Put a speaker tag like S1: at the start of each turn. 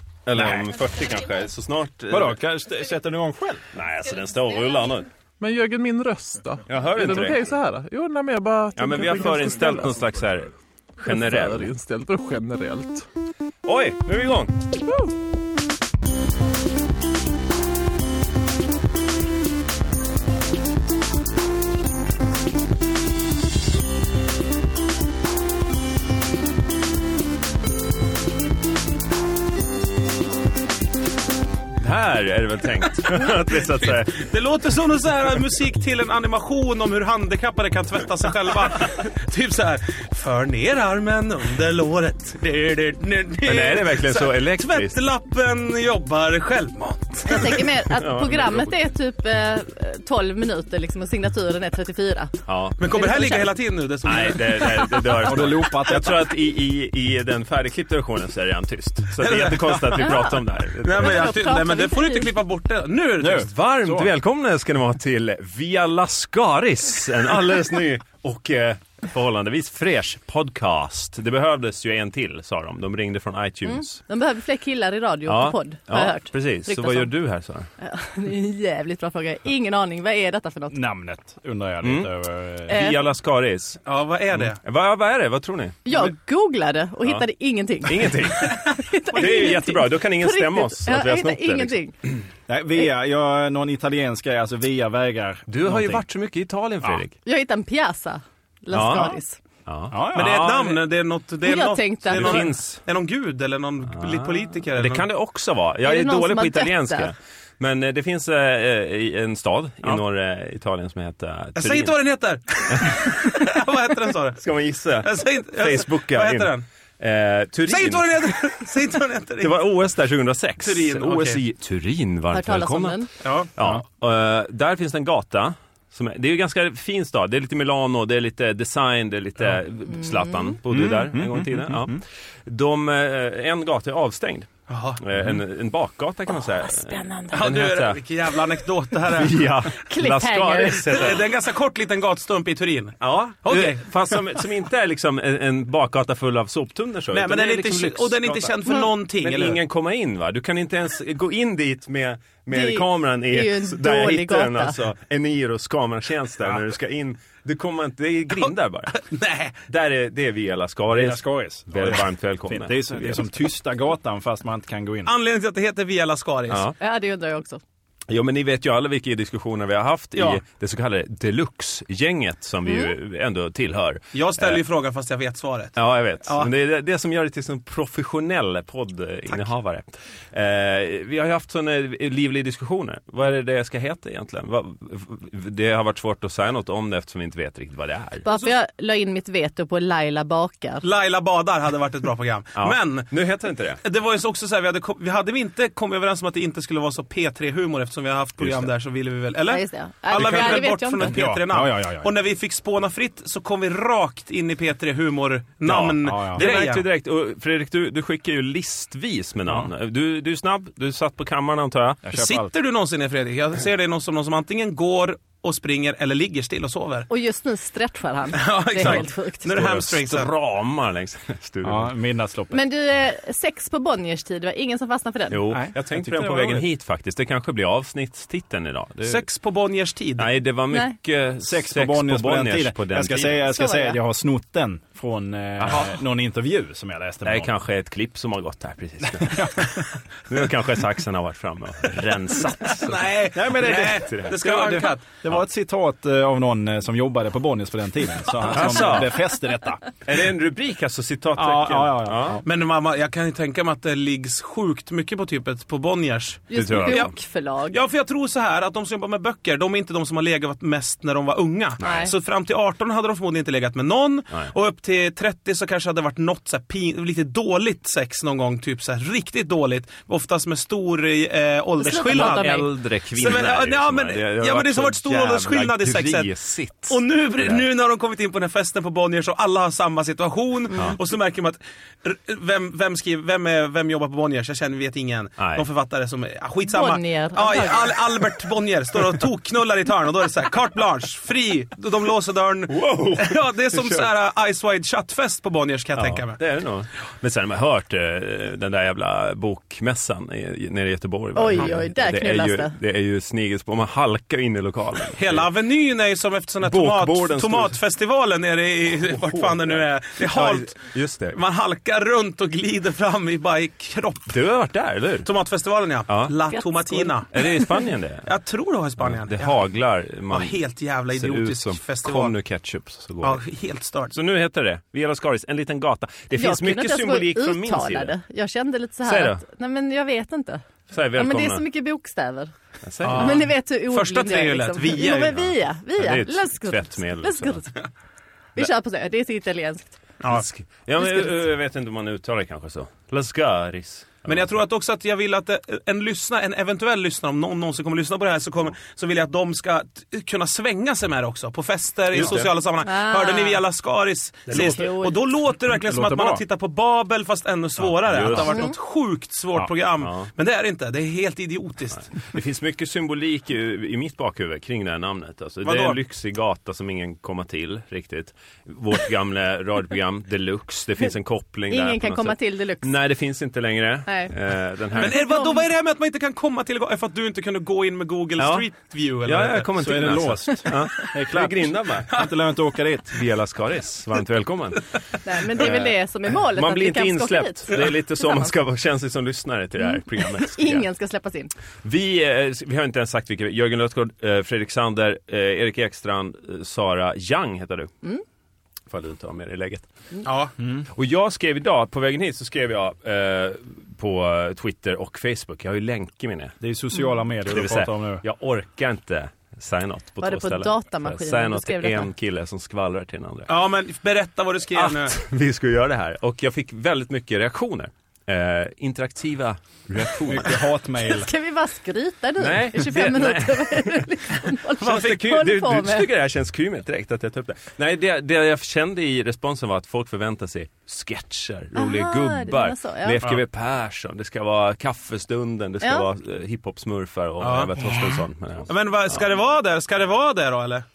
S1: Eller om 40 kanske, så snart... eh,
S2: Vadå, kan, st- sätter ni igång själv?
S1: Nej, alltså den står och rullar nu.
S3: Men Jörgen, min röst då?
S1: Jag hör
S3: är
S1: inte
S3: den
S1: dig.
S3: okej så här? Jo, nej, men jag bara...
S1: Ja, men vi har förinställt någon slags så här generell.
S3: Förinställt, vadå generellt?
S1: Oj, nu är vi igång! Här är det väl tänkt att det är så att säga...
S4: Det låter som någon så här musik till en animation om hur handikappade kan tvätta sig själva. typ så här. För ner armen under låret. Men
S1: är det verkligen så elektriskt?
S4: Tvättlappen jobbar självmant.
S5: Jag tänker mer att programmet är typ eh, 12 minuter liksom, och signaturen är 34.
S1: Ja.
S4: Men kommer det här ligga hela tiden nu? Desto
S1: Nej,
S4: mer?
S1: det, det, det dör.
S2: Har du loopat
S1: Jag tror att i, i, i den färdigklippta versionen så är det redan tyst. Så det är jättekonstigt att vi pratar om det här.
S4: Nej men, jag,
S5: vadå, pratar
S4: nej, men
S5: vi
S4: det
S5: inte
S4: får du
S5: nu?
S4: inte klippa bort det. Nu är det
S1: Nu,
S4: tyst.
S1: varmt välkomna ska ni vara till Via Lascaris, en alldeles ny och eh, förhållandevis fräsch podcast. Det behövdes ju en till, sa de. De ringde från iTunes.
S5: De behöver fler killar i radio och Mm. podd har jag hört.
S1: precis. Så
S5: Ryktas
S1: vad gör
S5: om.
S1: du här, Sara?
S5: Det är en jävligt bra fråga. Ingen aning. Vad är detta för
S1: Mm.
S5: något?
S2: Namnet undrar jag lite över.
S5: Eh,
S1: Via Lascaris.
S4: Ja, vad är det?
S1: Vad, vad är det? Vad tror ni?
S5: Jag googlade och
S1: Ja.
S5: hittade ingenting.
S1: Ingenting.
S5: Hittade
S1: Det är ju
S5: ingenting.
S1: jättebra. Då kan ingen
S5: På riktigt.
S1: stämma oss
S5: Ja,
S1: att vi har
S5: jag
S1: snott
S5: hittade
S1: det. liksom.
S5: ingenting.
S2: Nej, via, jag, någon italiensk grej, alltså via vägar.
S1: Du har ju varit så mycket i Italien, Fredrik.
S5: Jag hittade en Piazza Lascaris.
S1: Ja.
S2: Ja, ja.
S4: Men det är ett namn, det är något... Det är
S5: Och jag
S4: något,
S5: tänkte att-
S4: det är
S1: Det
S4: någon,
S1: finns.
S4: är någon gud eller någon ah. politiker? Eller
S1: Det kan
S4: någon,
S1: det också vara. Jag
S5: Är
S1: är,
S5: det någon
S1: dålig
S5: som
S1: på
S5: har
S1: italienska.
S5: dött
S1: Men eh, det finns eh, i en stad i norra Italien som heter
S4: Säg inte vad den heter! vad heter den sa du?
S1: Ska man gissa?
S4: Jag säger inte- jag-
S1: Facebooka
S4: Vad
S1: in.
S4: heter den?
S1: Eh, Turin.
S4: Säg inte vad den heter! Säg inte vad den heter!
S1: Det var OS där 2006.
S4: Turin,
S1: OS
S4: okej.
S1: i Turin, varmt
S5: Hört talas om
S1: välkomna.
S5: den.
S4: Ja.
S1: Ja, eh, där finns det en gata. Som är, det är ju en ganska fin stad. Det är lite Milano, det är lite design, det är lite Zlatan
S4: Mm.
S1: bodde ju där en gång i tiden. Ja. De, eh, en gata är avstängd.
S4: Jaha.
S1: Eh, En, en bakgata kan man säga.
S5: Spännande.
S4: Ja,
S1: Den
S4: nu är det,
S1: heter-
S4: vilken jävla anekdot det här är.
S1: Ja,
S5: Cliffhanger.
S1: Lascaris heter den.
S4: Det är en ganska kort liten gatstump i Turin.
S1: Ja,
S4: Okej.
S1: du, fast som, som inte är liksom en, en bakgata full av soptunnor så.
S4: Nej,
S1: utan
S4: men
S1: det
S4: den är inte,
S1: liksom
S4: kä- och den är inte
S1: lyxgata.
S4: känd för någonting.
S1: Men
S4: eller hur?
S1: ingen kommer in va? Du kan inte ens gå in dit med, med
S5: Det är-
S1: kameran i,
S5: det är ju en
S1: där jag
S5: dålig
S1: hittade den
S5: gata.
S1: alltså. Eniros kameratjänst där när du ska in. Du kommer inte, det är grindar bara.
S4: Nej.
S1: Där är, det är Via Lascaris.
S2: Via Lascaris.
S1: Väl- Varmt välkomna.
S2: Fint. Det är, som, det är som tysta gatan fast man inte kan gå in.
S4: Anledningen till att det heter Via Lascaris.
S1: Ja.
S5: Ja, det undrar jag också.
S1: Ja men ni vet ju alla vilka diskussioner vi har haft i
S4: Ja.
S1: det så kallade deluxe-gänget som vi ju ändå tillhör.
S4: Jag ställer ju frågan fast jag vet svaret.
S1: Eh. Ja, jag vet.
S4: Ja.
S1: Men det är det- det som gör det till en professionell poddinnehavare. Eh, vi har ju haft sådana livliga diskussioner. Vad är det det ska heta egentligen? Vad- det har varit svårt att säga något om det eftersom vi inte vet riktigt vad det är.
S5: Bara för jag la in mitt veto på Laila bakar.
S4: Laila badar hade varit ett bra program.
S1: Ja.
S4: Men
S1: Nu heter det inte det.
S4: det var ju också så här, vi hade, kom- vi hade vi inte kommit överens om att det inte skulle vara så P3-humor eftersom vi har haft program där så ville vi väl, eller?
S5: Ja, just det. Ja,
S4: Alla
S5: det
S4: ville
S5: kan- Ja, det
S4: väl
S5: vet
S4: bort
S5: jag
S4: från ett
S5: inte.
S4: P3-namn.
S2: Ja, ja, ja, ja.
S4: Och när vi fick spåna fritt så kom vi rakt in i P3-humor-namn.
S2: Ja, ja, ja.
S1: Direkt, direkt. Och Fredrik, du, du skickar ju listvis med namn. Du, du är snabb, du satt på kammaren antar jag.
S2: Jag köper allt.
S4: Sitter du någonsin ner Fredrik? Jag ser dig någon som, någon som antingen går och springer eller ligger still och sover.
S5: Och just nu stretchar han.
S4: Ja,
S5: Det är
S4: exakt.
S5: helt sjukt.
S4: Nu är det hamstringsen.
S1: Stramar längs studion.
S2: Ja, midnattsloppet.
S5: Men du, eh, sex på Bonniers tid, det var ingen som fastnade för den.
S1: Jo,
S2: Nej,
S1: jag
S2: jag
S1: tänkte
S2: tyckte
S1: på den
S2: det
S1: på
S2: var
S1: vägen
S2: roligt.
S1: hit faktiskt. Det kanske blir avsnittstiteln idag. Det...
S4: Sex på Bonniers tid.
S1: Nej, det var
S5: Nej.
S1: mycket
S2: Sex på Bonniers på den tiden. jag ska säga, jag, ska
S5: Så
S2: säga
S5: var
S2: att
S5: det.
S2: jag har snott den från eh, någon intervju som jag läste.
S1: Det
S2: med
S1: är
S2: någon.
S1: kanske ett klipp som har gått här precis nu. nu kanske saxen har varit framme och rensat. Så.
S4: Nej,
S2: Nej, men det-
S4: det, ska vara
S2: det, var,
S4: uncut.
S2: det var ett citat eh, av någon eh, som jobbade på Bonniers på den tiden. Så han som
S1: Alltså.
S2: befäste detta.
S1: Är det en rubrik, alltså citattecken?
S2: Ja, ja, ja, ja.
S4: Men mamma, jag kan ju tänka mig att det liggs sjukt mycket på typet på Bonniers.
S5: Just
S1: det tror jag.
S5: bokförlag.
S4: Ja, för jag tror så här att de som jobbar med böcker, de är inte de som har legat mest när de var unga.
S5: Nej.
S4: Så fram till 18 hade de förmodligen inte legat med någon.
S1: Nej.
S4: Och upp till 30 så kanske hade det varit något så här pin- lite dåligt sex någon gång. Typ så här riktigt dåligt. Oftast med stor eh,
S5: prata
S4: åldersskillnad.
S5: om mig.
S1: Äldre kvinnor.
S4: Så, men, ja,
S1: liksom.
S4: ja, men-
S1: har
S4: ja, men det
S1: så
S4: har varit stor
S1: jävla
S4: åldersskillnad i sexet.
S1: grisigt.
S4: Och nu, nu när de kommit in på den här festen på Bonniers och alla har samma situation och så märker man att r- vem, vem, skriver, vem, är, vem jobbar på Bonniers? Jag känner, vet ingen.
S1: Nej.
S4: Någon författare som, är- ah, skitsamma.
S5: Bonnier.
S4: Ja, Al, Albert Bonnier står och tokknullar i ett hörn och då är det så här, carte blanche, fri, de låser dörren.
S1: Wow!
S4: Ja, det är som så här uh, Ice White inside chattfest på Bonniers kan jag tänka mig.
S1: det är det nog. Men sen har man hört eh, den där jävla bokmässan i, nere i Göteborg. va?
S5: Oj, oj, där
S1: det är
S5: knullas
S1: ju,
S5: det.
S1: det är ju snigelspår, man halkar in i lokalen.
S4: Hela Avenyn är ju som efter sån här
S1: Bokborden
S4: tomat,
S1: står-
S4: tomatfestivalen nere i, vart fan det nu är. Det är halt.
S1: Ja, Just det.
S4: Man halkar runt och glider fram i bara i kropp.
S1: Du har varit där, eller hur?
S4: Tomatfestivalen ja.
S1: Ja.
S4: La
S5: Grattis.
S4: Tomatina.
S1: Är det i Spanien det?
S4: Jag tror det var i Spanien.
S1: Det
S4: Ja.
S1: haglar.
S4: Ja,
S1: Man
S4: helt jävla
S1: ser ut som,
S4: idiotisk
S1: kom
S4: festival.
S1: nu ketchup så går
S4: Ja,
S1: det.
S4: helt stört.
S1: Så nu heter det Via Lascaris, en liten gata. Det finns mycket symbolik från min sida.
S5: det. Jag kände lite så
S1: Säg
S5: här
S1: då.
S5: att, nej men jag vet inte.
S1: Säg
S5: Ja, men
S1: välkomna.
S5: det är så mycket bokstäver.
S1: Jag säger
S4: Ja.
S1: det.
S5: Men ni vet hur ordlig
S4: Första
S5: jag är, liksom.
S4: tre är lätt. Via
S5: Jo,
S4: är
S5: men
S4: ju-
S5: via,
S1: Ja,
S5: via.
S1: det är ett
S5: Let's go.
S1: tvättmedel,
S5: Let's go. Vi kör på det, det är så italienskt.
S4: Ja.
S1: Ja, men, eh, jag, jag vet inte om man uttalar det kanske så. Lascaris.
S4: Men jag tror att också att jag vill att eh, en lyssnare, en eventuell lyssnare, om någon någonsin kommer lyssna på det här, så, kommer, så vill jag att de ska t- kunna svänga sig med det också. På fester, i
S1: Just det.
S4: sociala sammanhang.
S5: Ah.
S4: Hörde ni via Lascaris sist?
S5: låter-
S4: Och då låter det verkligen som
S2: Låter
S4: att man har
S2: bra.
S4: tittat på Babel fast ännu svårare. att
S1: Ja,
S4: det har varit
S1: just
S4: något sjukt svårt
S1: Ja,
S4: program.
S1: ja.
S4: Men det är det inte. Det är helt idiotiskt.
S1: Det finns mycket symbolik i, i mitt bakhuvud kring det här namnet. Alltså, det
S4: Vadå?
S1: är en lyxig gata som ingen kommer till riktigt. Vårt gamla radioprogram Deluxe, det finns en koppling där. på
S5: Ingen kan
S1: något
S5: komma
S1: sätt.
S5: till deluxe.
S1: Nej, det finns inte längre.
S5: Nej.
S1: Eh, den här...
S4: Men är, vad, då, vad är det här med att man inte kan komma till Är För att du inte kunde gå in med Google
S1: Ja.
S4: Street View? Eller?
S1: Ja, jag kommer
S2: Så
S1: inte
S2: är
S1: in
S2: den
S1: alltså.
S2: låst.
S1: Ja.
S2: Det är
S1: Det är
S2: klart.
S1: grinda bara.
S2: Inte lönt att åka dit.
S1: Via Lascaris, varmt välkommen.
S5: Nej, men det är väl det som är målet.
S1: Man
S5: att
S1: blir
S5: vi
S1: inte
S5: kan skaka
S1: insläppt.
S5: dit.
S1: Det är lite så man ska vara- känns det som lyssnare till det här programmet. tycker jag.
S5: Ingen ska släppas in.
S1: Vi, eh, vi har inte ens sagt vilka vi Jörgen Lötgård, eh, Fredrik Sander, eh, Erik Ekstrand, eh, Sara Young heter du.
S5: Mm.
S1: Ifall du inte har med dig i läget. Mm.
S4: Ja.
S1: Och jag skrev idag, på vägen hit så skrev jag eh, på eh, Twitter och Facebook, jag har ju länk i mina.
S2: Det är sociala medier
S1: Det
S2: du
S1: vill
S2: pratar om
S1: säga,
S2: nu.
S1: jag orkar inte säga något på
S5: Var
S1: två
S5: det på
S1: ställen.
S5: datamaskinen
S1: Säga
S5: du
S1: något
S5: skrev
S1: till
S5: detta?
S1: en kille som skvallrar till den andra
S4: ja, men berätta vad du skrev nu.
S1: att vi skulle göra det här. Och jag fick väldigt mycket reaktioner. Eh, interaktiva reaktioner.
S2: Mycket hatmejl.
S5: Ska vi bara skryta nu
S1: Nej,
S5: i 25
S1: det-
S5: minuter? Vad är det liksom
S1: Känns det
S5: folk
S1: kul?
S5: håller
S1: Du,
S5: på
S1: du
S5: med?
S1: tycker det här känns kul direkt att jag tar upp det. Nej, det, det jag kände i responsen var att folk förväntar sig sketcher, roliga
S5: Aha, det
S1: gubbar,
S5: menar så, ja.
S1: Leif GW Persson, det ska vara kaffestunden, det ska
S5: Ja.
S1: vara eh, hiphop-smurfar och
S4: Ja.
S1: Eva Torstensson. Men, ja.
S4: Ja, Men vad, ska det vara där? Ska det vara där då eller?